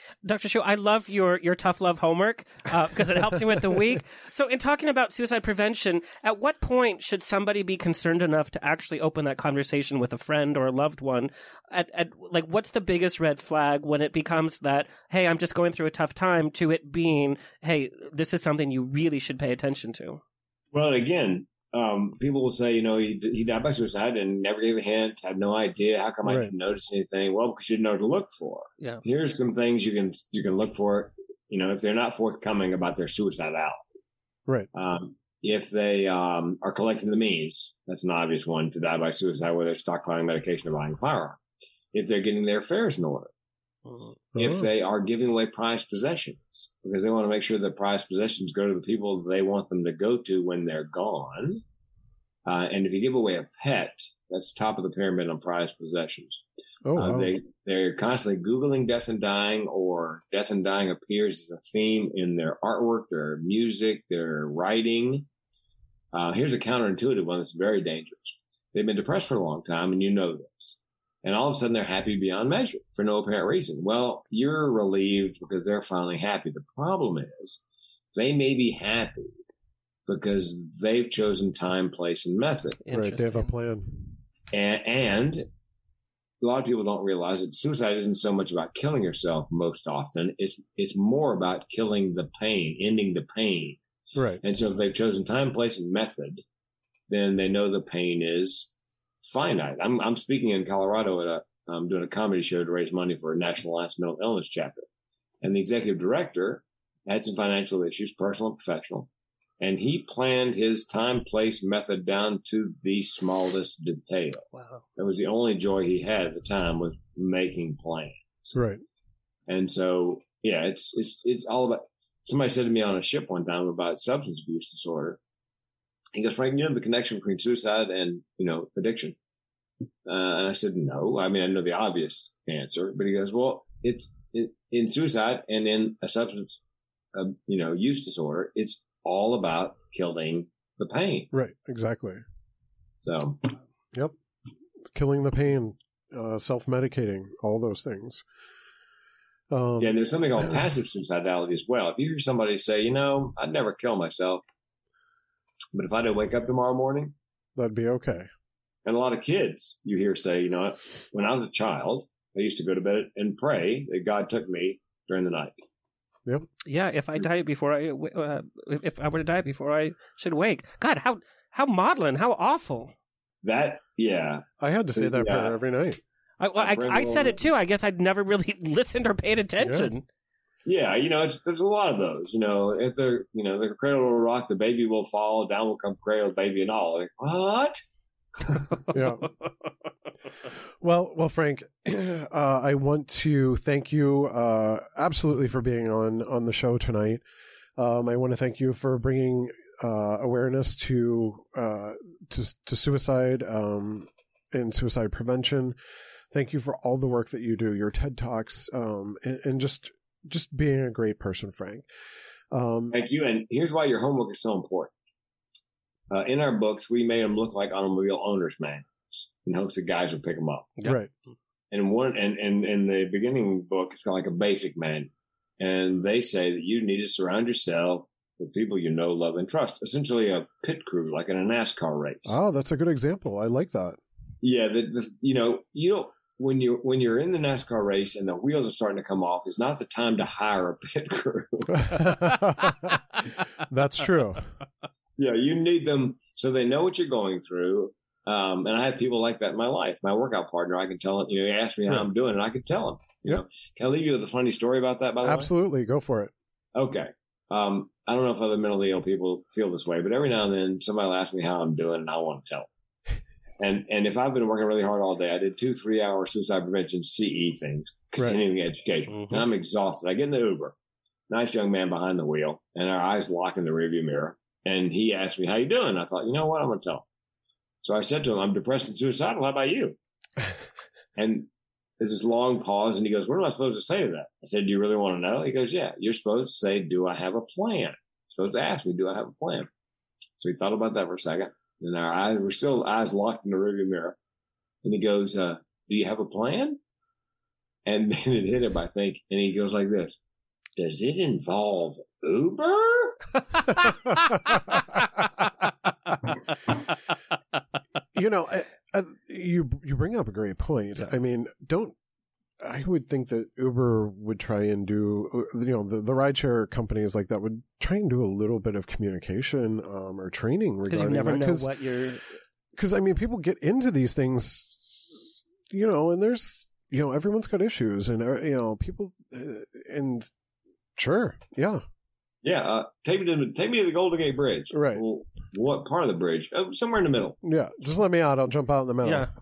Dr. Shu, I love your, your tough love homework because uh, it helps me with the week. So, in talking about suicide prevention, at what point should somebody be concerned enough to actually open that conversation with a friend or a loved one? At, at like, what's the biggest red flag when it becomes that, hey, I'm just going through a tough time, to it being, hey, this is something you really should pay attention to? Well, again, um, people will say, you know, he, he died by suicide and never gave a hint, had no idea. How come right. I didn't notice anything? Well, because you didn't know to look for. Yeah. Here's some things you can you can look for. You know, if they're not forthcoming about their suicide out. Right. Um, if they um, are collecting the means, that's an obvious one to die by suicide, whether they're stockpiling medication or buying a firearm. If they're getting their affairs in order. If they are giving away prized possessions, because they want to make sure that prized possessions go to the people they want them to go to when they're gone. Uh, and if you give away a pet, that's top of the pyramid on prized possessions. Oh, uh, wow. uh, they they're constantly googling death and dying, or death and dying appears as a theme in their artwork, their music, their writing. Uh, here's a counterintuitive one that's very dangerous. They've been depressed for a long time, and you know this and all of a sudden they're happy beyond measure for no apparent reason. Well, you're relieved because they're finally happy. The problem is they may be happy because they've chosen time, place, and method. Right, they have a plan. And, and a lot of people don't realize that suicide isn't so much about killing yourself most often. It's it's more about killing the pain, ending the pain. Right. And so if they've chosen time, place, and method, then they know the pain is finite. I'm I'm speaking in Colorado at a I'm doing a comedy show to raise money for a National Alliance Mental Illness chapter, and the executive director had some financial issues, personal and professional, and he planned his time, place, method down to the smallest detail. Wow, that was the only joy he had at the time was making plans. Right, and so yeah, it's it's it's all about. Somebody said to me on a ship one time about substance abuse disorder he goes, Frank, you know the connection between suicide and, you know, addiction? Uh, and I said, no. I mean, I know the obvious answer, but he goes, well, it's it, in suicide and in a substance, uh, you know, use disorder. It's all about killing the pain. Right. Exactly. So, yep. Killing the pain, uh, self medicating, all those things. Um, yeah, and there's something called passive suicidality as well. If you hear somebody say, you know, I'd never kill myself, but if I didn't wake up tomorrow morning, that'd be okay. And a lot of kids you hear say, you know, when I was a child, I used to go to bed and pray that God took me during the night. Yep. Yeah. If I die before I, uh, if I were to die before I should wake, God, how how maudlin, how awful. That yeah. I had to say that yeah. prayer every night. I, well, I, I, said it too. I guess I'd never really listened or paid attention. Yeah, you know, there's a lot of those. You know, if they're, you know, the cradle will rock, the baby will fall, down will come cradle, baby, and all. Like, what? yeah. Well, well, Frank, uh, I want to thank you uh, absolutely for being on on the show tonight. Um, I want to thank you for bringing uh, awareness to uh, to, to suicide um, and suicide prevention. Thank you for all the work that you do, your TED talks, um, and, and just just being a great person, Frank. Um, Thank you. And here's why your homework is so important. Uh, in our books, we made them look like automobile owners' manuals in hopes that guys would pick them up. Yep. Right. And one, and, and in the beginning book, it's kind of like a basic man, And they say that you need to surround yourself with people you know, love, and trust. Essentially, a pit crew, like in a NASCAR race. Oh, that's a good example. I like that. Yeah, the, the you know you don't when you when you're in the NASCAR race and the wheels are starting to come off, it's not the time to hire a pit crew. That's true. Yeah, you need them so they know what you're going through. Um, and I have people like that in my life. My workout partner, I can tell him. You know, he asked me how yeah. I'm doing, and I can tell him. You know, can I leave you with a funny story about that? By the way? Absolutely, way? go for it. Okay. Um, I don't know if other mentally ill people feel this way, but every now and then somebody will ask me how I'm doing, and I want to tell. Them. And and if I've been working really hard all day, I did two three hour suicide prevention CE things, continuing right. education, mm-hmm. and I'm exhausted. I get in the Uber, nice young man behind the wheel, and our eyes lock in the rearview mirror. And he asked me, "How you doing?" I thought, you know what, I'm gonna tell. Him. So I said to him, "I'm depressed and suicidal. How about you?" and there's this long pause, and he goes, "What am I supposed to say to that?" I said, "Do you really want to know?" He goes, "Yeah. You're supposed to say, do I have a plan?" You're supposed to ask me, "Do I have a plan?" So he thought about that for a second and our eyes were still eyes locked in the rearview mirror. And he goes, uh, "Do you have a plan?" and then it hit him, I think, and he goes like this: Does it involve Uber? you know, I, I, you you bring up a great point. I mean, don't I would think that Uber would try and do, you know, the, the rideshare companies like that would try and do a little bit of communication um, or training regarding Because you regarding never that. know Because, what you're. because I mean, people get into these things, you know, and there's, you know, everyone's got issues, and uh, you know, people, uh, and sure, yeah, Yeah, uh, take me to the, take me to the Golden Gate Bridge. Right. Well, what part of the bridge? Oh, somewhere in the middle. yeah. Just let me out. I'll jump out in the middle. Yeah.